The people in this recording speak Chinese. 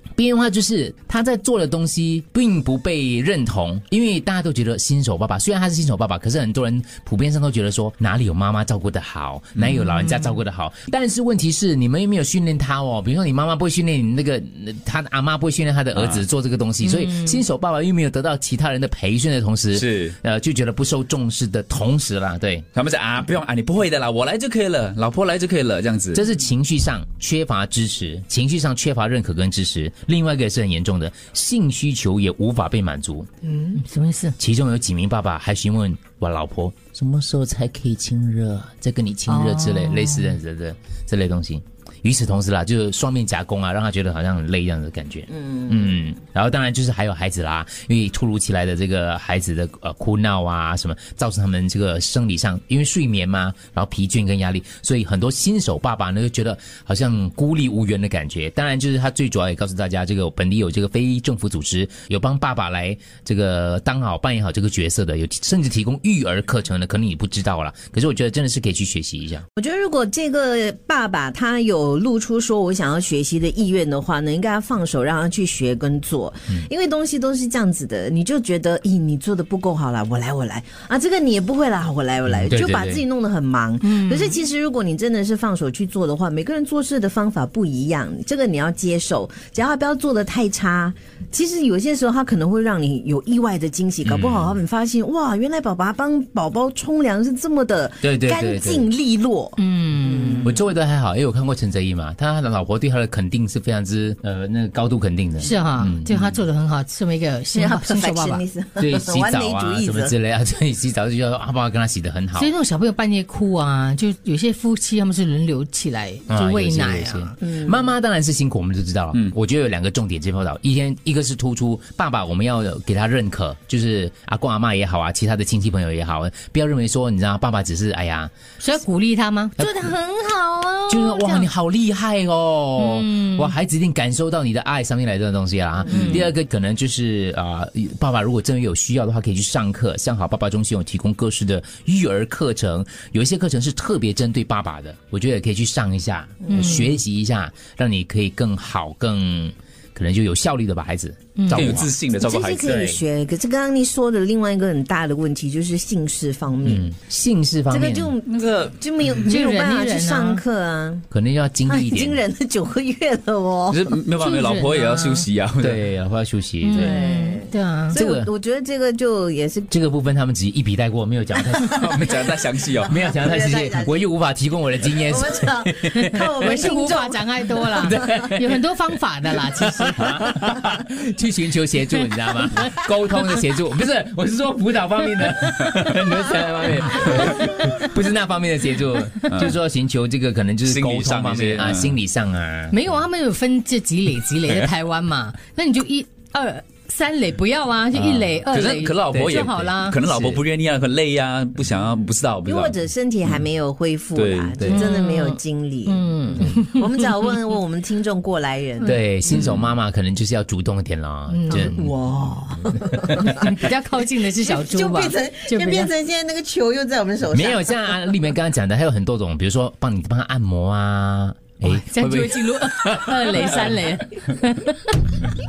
边缘化就是他在做的东西并不被认同，因为大家都觉得新手爸爸，虽然他是新手爸爸，可是很多人普遍上都觉得说哪里有妈妈照顾的好，哪里有老人家照顾的好。但是问题是，你们又没有训练他哦，比如说你妈妈不会训练你那个呃他的阿妈不会训练他的儿子做这个东西，所以新手爸爸又没有得到其他人的培训的同时，是呃就觉得不受重视的同时啦，对。他们说啊，不用啊，你不会的啦，我来就可以了，老婆来就可以了，这样子。这是情绪上缺乏支持，情绪上缺乏认可跟支持。另外一个也是很严重的，性需求也无法被满足。嗯，什么意思？其中有几名爸爸还询问我老婆什么时候才可以亲热，再跟你亲热之类、类似这样子的这类东西。与此同时啦，就是双面夹攻啊，让他觉得好像很累这样的感觉。嗯嗯，然后当然就是还有孩子啦，因为突如其来的这个孩子的呃哭闹啊什么，造成他们这个生理上因为睡眠嘛，然后疲倦跟压力，所以很多新手爸爸呢就觉得好像孤立无援的感觉。当然，就是他最主要也告诉大家，这个本地有这个非政府组织有帮爸爸来这个当好扮演好这个角色的，有甚至提供育儿课程的，可能你不知道啦，可是我觉得真的是可以去学习一下。我觉得，如果这个爸爸他有露出说我想要学习的意愿的话呢，应该要放手让他去学跟做，嗯因为东西都是这样子的，你就觉得，咦，你做的不够好啦，我来，我来啊，这个你也不会啦，我来，我来，嗯对就把对对自己弄得很忙。可是其实如果你真的是放手去做的话，每个人做事的方法不一样，这个你要接受，只要他不要做的太差。其实有些时候他可能会让你有意外的惊喜，搞不嗯好他们发现、哇，原来爸爸帮宝宝冲凉是这么的对对对干对嗯净利落。我周围都还好，因为我看过陈泽一嘛，他的老婆对他的肯定是非常之呃那个高度肯定的，是哈，就他做的很好，这么一个嗯新爸新手爸爸。 perfectionist 对洗完澡美主啊义什么者。之类啊， 所以洗澡就要阿爸爸跟他洗的很好啊所以。那种小朋友半夜哭啊，就有些夫妻他们是轮流起来就啊喂有些奶有些啊，嗯妈妈当然是辛苦，我们就知道了。嗯，我觉得有两个重点这篇报道，一天一个是突出爸爸，我们要给他认可，就是阿公阿妈也好啊，其他的亲戚朋友也好，不要认为说你知道爸爸只是哎呀，所以要鼓励他吗？做的很好哦，就是说这哇样你好厉害哦，哇孩子一定感受到你的爱上面来这种东西啊。第二个可能就是啊、呃爸爸如果真的有需要的话，可以去上课，像好爸爸中心有提供各式的育儿课程，有一些课程是特别针对爸爸的，我觉得也可以去上一下，学习一下，让你可以更好更。可能就有效率的把孩子照顾更好有自信的照顾这孩些子，可以学，可是刚刚你说的另外一个很大的问题就是姓氏方面，嗯，姓氏方这个面，嗯就那个就没有没有办法去上课啊，可能要经他 历一已点经，忍了九个月了哦可。是没有办法，就是老婆也要休息啊。，对，然后要休息，对。嗯对啊，所以这我个我觉得这个就 也是这个部分他们只一笔带过，没有讲太。我们讲得太详细 哦没有讲太细没有节太，我又无法提供我的经验我。们讲， 看我我们是听无众法讲太多啦，有很多方法的啦，其实。 去寻求协助，你知道 吗？沟通的协助，不是，我是说辅导方面的，很多其他方 面，不是那方面的协助，嗯就是说寻求这个可能就是心理沟通上方一些面啊，嗯心理上啊，没有啊，他们有分这几垒几垒在台湾嘛，那你就一二三垒不要啊，就一垒、二可是垒可能老婆也就好啦可。能老婆是不愿意啊，很累啊，不想啊，不知道，不知又道或。者身体还没有恢复啦，嗯就对真的没有精力。嗯，我们只好问问我们听众过来人。嗯对，新手妈妈可能就是要主动一点了，就哇，比较靠近的是小猪就吧变成， 就就比较变成现在那个球又在我们手上。没有像啊丽梅刚刚讲的，还有很多种，比如说帮你帮她按摩啊，哎，这会样不就会会？进入二 二垒三垒，